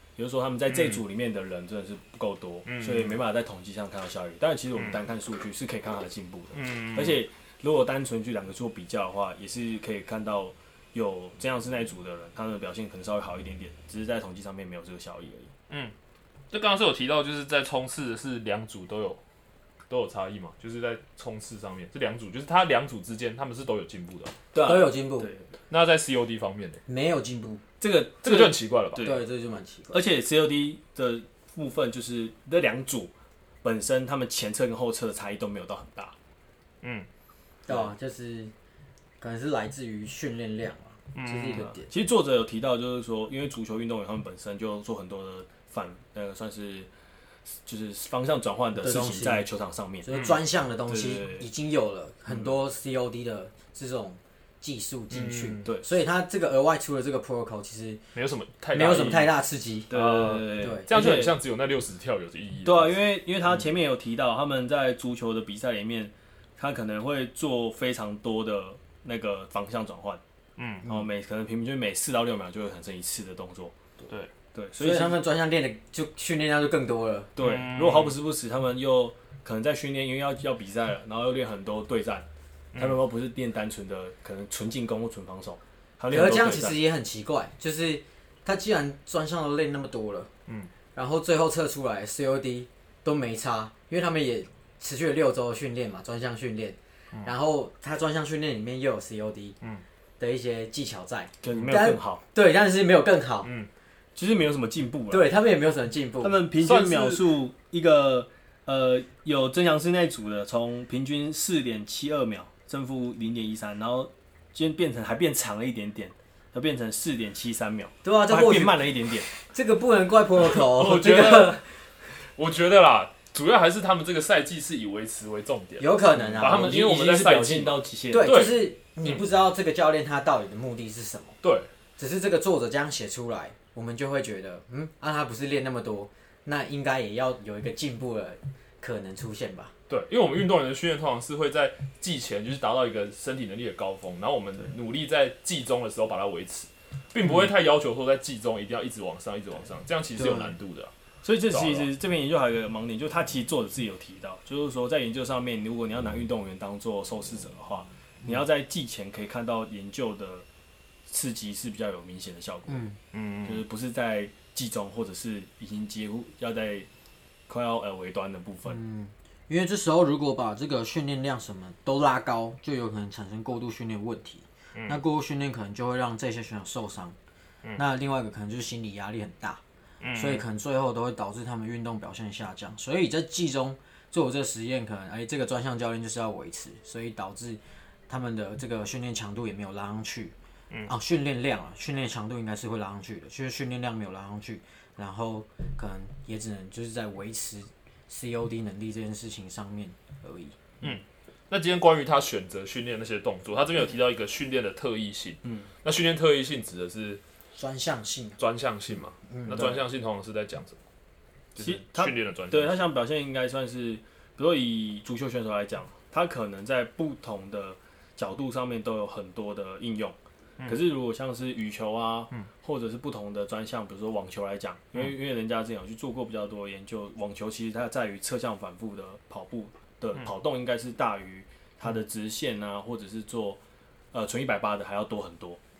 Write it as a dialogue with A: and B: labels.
A: 比如说他们在
B: 嗯
A: 这组里面的人真的是不够多，所以没办法在统计上看到效益。但其实我们单看数据是可以看到它的进步的，
B: 嗯
A: 而且如果单纯去两个做比较的话，也是可以看到有这样是那一组的人，他们的表现可能稍微好一点点，只是在统计上面没有这个效益而已。
B: 就刚刚是有提到，就是在冲刺是两组都有都有差异嘛，就是在冲刺上面，这两组就是它两组之间他们是都有进步的。
A: 对啊，
C: 都有进步，
A: 对，
B: 那在 COD 方面呢，
C: 没有进步，
A: 这个
B: 这个就很奇怪了吧？
A: 对
C: 对，这就蛮奇怪。
A: 而且 COD 的部分就是那两组本身他们前侧跟后侧的差异都没有到很大，
B: 嗯，
C: 对啊，就是可能是来自于训练量啊，这是一个点。
A: 其实作者有提到，就是说，因为足球运动员他们本身就做很多的反，呃，算是就是方向转换的事
C: 的东
A: 情
C: 西
A: 在球场上面。
C: 所以专项的东
A: 嗯对
C: 西
A: 对嗯对
C: 已经有了很多 COD 的这种技术进去，
B: 嗯
A: 对
C: 所以他这个额外出了这个 protocol，其实
B: 没有什么太大
C: 没有什么
B: 意义
C: 太大刺激。
A: 对
B: 啊
A: 对
C: 哦
A: 对
C: 对
B: 这样就很像只有那六十跳有意义。
A: 对啊，因为因为他前面有提到，他们在足球的比赛里面，他可能会做非常多的那个方向转换，
B: 嗯，
A: 然后每可能平均每四到六秒就会产生一次的动作。
B: 对
A: 对，
C: 所
A: 所以
C: 以他们专项练的就训练量就更多了。
A: 对，
B: 嗯
A: 如果毫不时不时，他们又可能在训练，因为要要比赛了，然后又练很多对战，他们又不是练单纯的可能纯进攻或纯防守，还有练
C: 可
A: 很
C: 是
A: 多
C: 这样
A: 对
C: 其
A: 战
C: 实。也很奇怪，就是他既然专项都练那么多了，
B: 嗯，
C: 然后最后测出来 COD 都没差，因为他们也持续了六周的训练嘛，专项训练，
A: 嗯
C: 然后他专项训练里面又有 COD，
B: 嗯
C: 的一些技巧在，
A: 就没有更好，
C: 对，但是没有更好，
A: 其实没有什么进步了。
C: 对他们也没有什么进步
A: 他，们平
B: 算
A: 均
B: 是
A: 秒数一个呃有曾祥师那组的，从平均四点七二秒正负零点一三，然后今天变成还变长了一点点，要变成四点七三秒，
C: 对啊，这
A: 还
C: 或
A: 变
C: 许
A: 慢了一点点。
C: 这个不能怪 protocol，
B: 我
C: 哦这
B: 觉
C: 个
B: 得我觉得啦，主要还是他们这个赛季是以维持为重点。
C: 有可能
B: 把他
C: 啊，
B: 们
A: 已经
B: 因为我们
A: 已经
B: 在
A: 是
B: 赛
A: 表
B: 季
A: 现到极限，
C: 对，就
B: 对
C: 是你不知道这个教练他到底的目的是什么。
B: 对，
C: 只是这个作者这样写出来，我们就会觉得，嗯，啊，他不是练那么多，那应该也要有一个进步的可能出现吧？
B: 对，因为我们运动员的训练通常是会在季前就是达到一个身体能力的高峰，然后我们努力在季中的时候把它维持，并
A: 嗯
B: 不会太要求说在季中一定要一直往上，一直往上，这样其实是有难度的啊、
A: 所以这其实这边研究还有一个盲点，就是他其实作者自己有提到，就是说在研究上面，如果你要拿运动员当做受试者的话，你要在季前可以看到研究的刺激是比较有明显的效果，
C: 嗯，
B: 嗯
A: 就是不是在季中或者是已经几乎要在快要呃尾端的部分。
C: 因为这时候如果把这个训练量什么都拉高，就有可能产生过度训练问题。那过度训练可能就会让这些选手受伤。那另外一个可能就是心理压力很大，所以可能最后都会导致他们运动表现下降。所以在季中做这个实验，可能哎这个专项教练就是要维持，所以导致他们的这个训练强度也没有拉上去。啊，训练量啊，训练强度应该是会拉上去的，就是训练量没有拉上去，然后可能也只能就是在维持 COD 能力这件事情上面而已。
B: 那今天关于他选择训练那些动作，他这边有提到一个训练的特异性。嗯，那训练特异性指的是
C: 专项性
B: 专项性嘛？那专项性通常是在讲什么？就
A: 嗯其
B: 是
A: 实他
B: 训练的专项。
A: 对他想表现应该算是，比如说以足球选手来讲，他可能在不同的角度上面都有很多的应用。可是如果像是羽球啊，或者是不同的专项，比如说网球来讲，因为因为人家之前有去做过比较多研究，网球其实它在于侧向反复的跑步的跑动应该是大于它的直线啊，或者是做呃纯一百八的还要多很多。